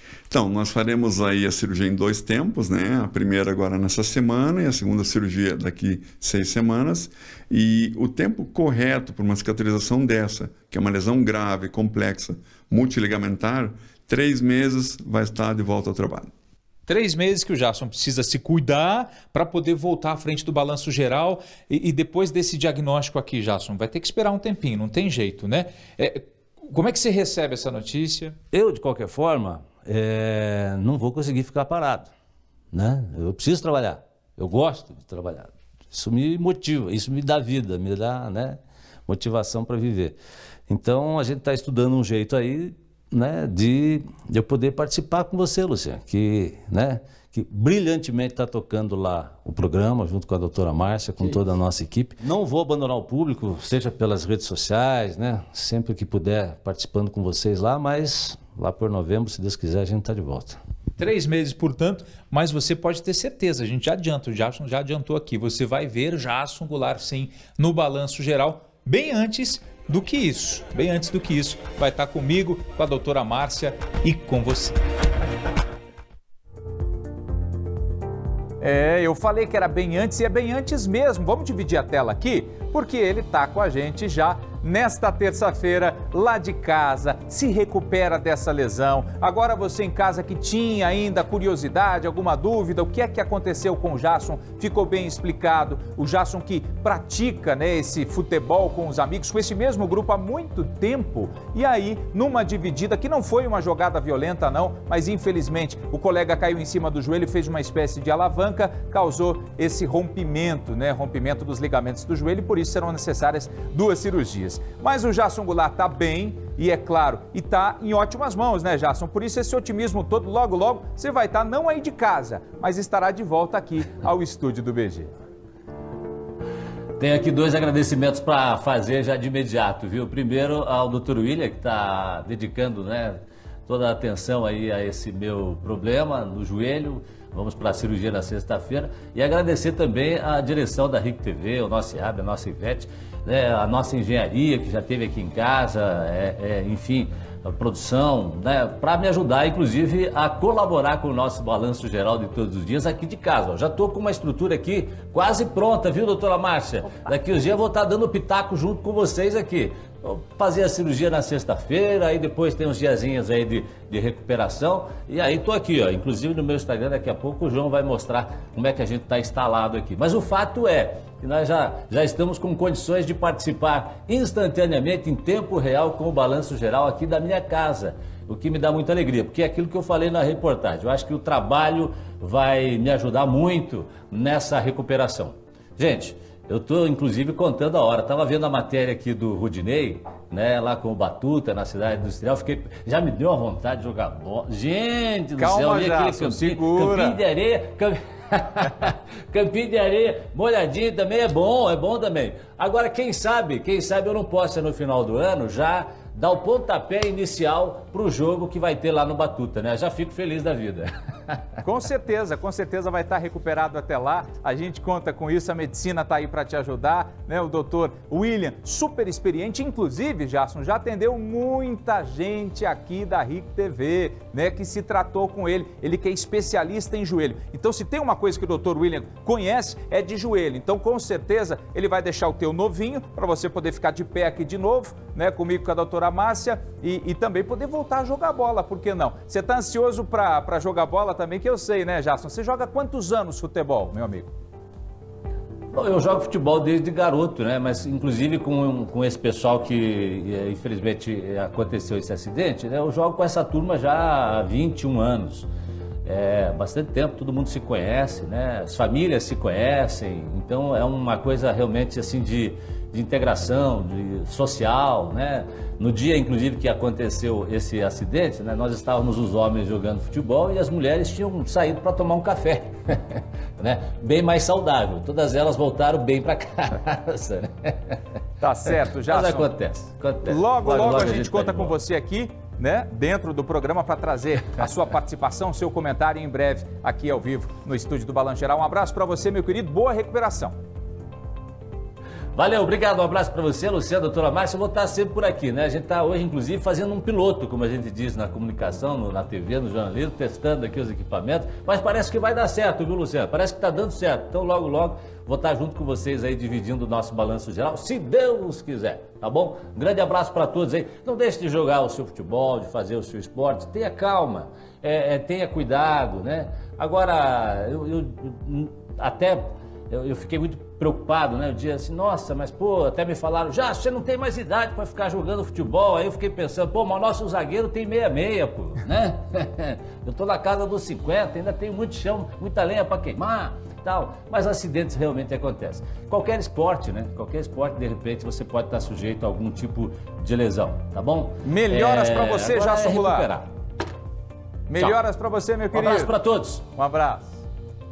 Então, nós faremos aí a cirurgia em dois tempos, né? A primeira agora nessa semana e a segunda cirurgia daqui seis semanas. E o tempo correto para uma cicatrização dessa, que é uma lesão grave, complexa, multiligamentar, três meses vai estar de volta ao trabalho. Três meses que o Jason precisa se cuidar para poder voltar à frente do balanço geral. E, e, depois desse diagnóstico aqui, Jason, vai ter que esperar um tempinho, não tem jeito, né? É, como é que você recebe essa notícia? Eu, de qualquer forma, é, não vou conseguir ficar parado. Né? Eu preciso trabalhar. Eu gosto de trabalhar. Isso me motiva, isso me dá vida, me dá né, motivação para viver. Então a gente está estudando um jeito aí né, de, de eu poder participar com você, Luciano, que, né, que brilhantemente está tocando lá o programa, junto com a doutora Márcia, com toda a nossa equipe. Não vou abandonar o público, seja pelas redes sociais, né? Sempre que puder, participando com vocês lá, mas lá por novembro, se Deus quiser, a gente está de volta. Três meses, portanto, mas você pode ter certeza, a gente já adianta, o Jason já adiantou aqui, você vai ver Jason Goulart sim no balanço geral, bem antes do que isso, bem antes do que isso, vai estar comigo, com a doutora Márcia e com você. É, eu falei que era bem antes e é bem antes mesmo. Vamos dividir a tela aqui, porque ele está com a gente já nesta terça-feira, lá de casa, se recupera dessa lesão. Agora você em casa que tinha ainda curiosidade, alguma dúvida, o que é que aconteceu com o Jasson? Ficou bem explicado. O Jasson que pratica né, esse futebol com os amigos, com esse mesmo grupo há muito tempo. E aí, numa dividida, que não foi uma jogada violenta não, mas infelizmente o colega caiu em cima do joelho, fez uma espécie de alavanca, causou esse rompimento, né, rompimento dos ligamentos do joelho por isso serão necessárias duas cirurgias. Mas o Jason Goulart está bem e, é claro, e está em ótimas mãos, né, Jason? Por isso esse otimismo todo, logo, logo, você vai estar tá não aí de casa, mas estará de volta aqui ao estúdio do BG. Tem aqui dois agradecimentos para fazer já de imediato, viu? Primeiro ao Dr. William, que está dedicando né, toda a atenção aí a esse meu problema no joelho. Vamos para a cirurgia na sexta-feira. E agradecer também a direção da RIC TV, o nosso IAB, a nossa Ivete, né, a nossa engenharia que já teve aqui em casa, é, é, enfim, a produção, né, para me ajudar, inclusive, a colaborar com o nosso balanço geral de todos os dias aqui de casa. já estou com uma estrutura aqui quase pronta, viu, doutora Márcia? Daqui uns dias eu vou estar tá dando pitaco junto com vocês aqui. Fazer a cirurgia na sexta-feira, aí depois tem uns diazinhos aí de, de recuperação. E aí tô aqui, ó. Inclusive no meu Instagram, daqui a pouco o João vai mostrar como é que a gente está instalado aqui. Mas o fato é que nós já, já estamos com condições de participar instantaneamente, em tempo real, com o balanço geral aqui da minha casa. O que me dá muita alegria, porque é aquilo que eu falei na reportagem. Eu acho que o trabalho vai me ajudar muito nessa recuperação. Gente, eu estou, inclusive, contando a hora. Estava vendo a matéria aqui do Rudinei, né, lá com o Batuta, na cidade industrial. Fiquei, já me deu a vontade de jogar bola. Gente do Calma, céu, olha aquele campinho, segura. campinho de areia. campinho de areia, molhadinho também é bom, é bom também. Agora, quem sabe, quem sabe eu não possa no final do ano já dar o pontapé inicial para o jogo que vai ter lá no Batuta, né? Já fico feliz da vida. Com certeza, com certeza vai estar recuperado até lá. A gente conta com isso, a medicina está aí para te ajudar, né? O doutor William, super experiente, inclusive, Jason, já atendeu muita gente aqui da RIC TV, né? Que se tratou com ele. Ele que é especialista em joelho. Então, se tem uma coisa que o doutor William conhece, é de joelho. Então, com certeza, ele vai deixar o teu novinho para você poder ficar de pé aqui de novo, né? Comigo com a doutora Márcia e, e também poder voltar a jogar bola, por que não? Você está ansioso para jogar bola também, que eu sei, né, Jason? Você joga quantos anos futebol, meu amigo? Bom, eu jogo futebol desde garoto, né? Mas inclusive com, com esse pessoal que eh, infelizmente aconteceu esse acidente, né? Eu jogo com essa turma já há 21 anos. É bastante tempo, todo mundo se conhece, né? As famílias se conhecem, então é uma coisa realmente assim de de integração, de social, né? No dia, inclusive, que aconteceu esse acidente, né, nós estávamos os homens jogando futebol e as mulheres tinham saído para tomar um café, né? Bem mais saudável. Todas elas voltaram bem para casa. Né? Tá certo, já. Mas acontece, acontece. Logo, logo, logo, a, gente a gente conta tá com você aqui, né, dentro do programa para trazer a sua participação, seu comentário em breve aqui ao vivo no estúdio do Balan Geral. Um abraço para você, meu querido. Boa recuperação. Valeu, obrigado, um abraço para você, Luciano, doutora Márcia. Eu vou estar sempre por aqui, né? A gente está hoje, inclusive, fazendo um piloto, como a gente diz na comunicação, no, na TV, no jornalismo, testando aqui os equipamentos. Mas parece que vai dar certo, viu, Luciano? Parece que está dando certo. Então, logo, logo, vou estar junto com vocês aí, dividindo o nosso balanço geral, se Deus quiser, tá bom? Um grande abraço para todos aí. Não deixe de jogar o seu futebol, de fazer o seu esporte. Tenha calma, é, é, tenha cuidado, né? Agora, eu, eu até eu, eu, fiquei muito preocupado, né? Eu dizia assim, nossa, mas pô, até me falaram, já, você não tem mais idade para ficar jogando futebol. Aí eu fiquei pensando, pô, mas o nosso zagueiro tem meia-meia, pô, né? eu tô na casa dos 50, ainda tenho muito chão, muita lenha para queimar tal. Mas acidentes realmente acontecem. Qualquer esporte, né? Qualquer esporte, de repente, você pode estar sujeito a algum tipo de lesão, tá bom? Melhoras é, para você, já é Melhoras para você, meu querido. Um abraço para todos. Um abraço.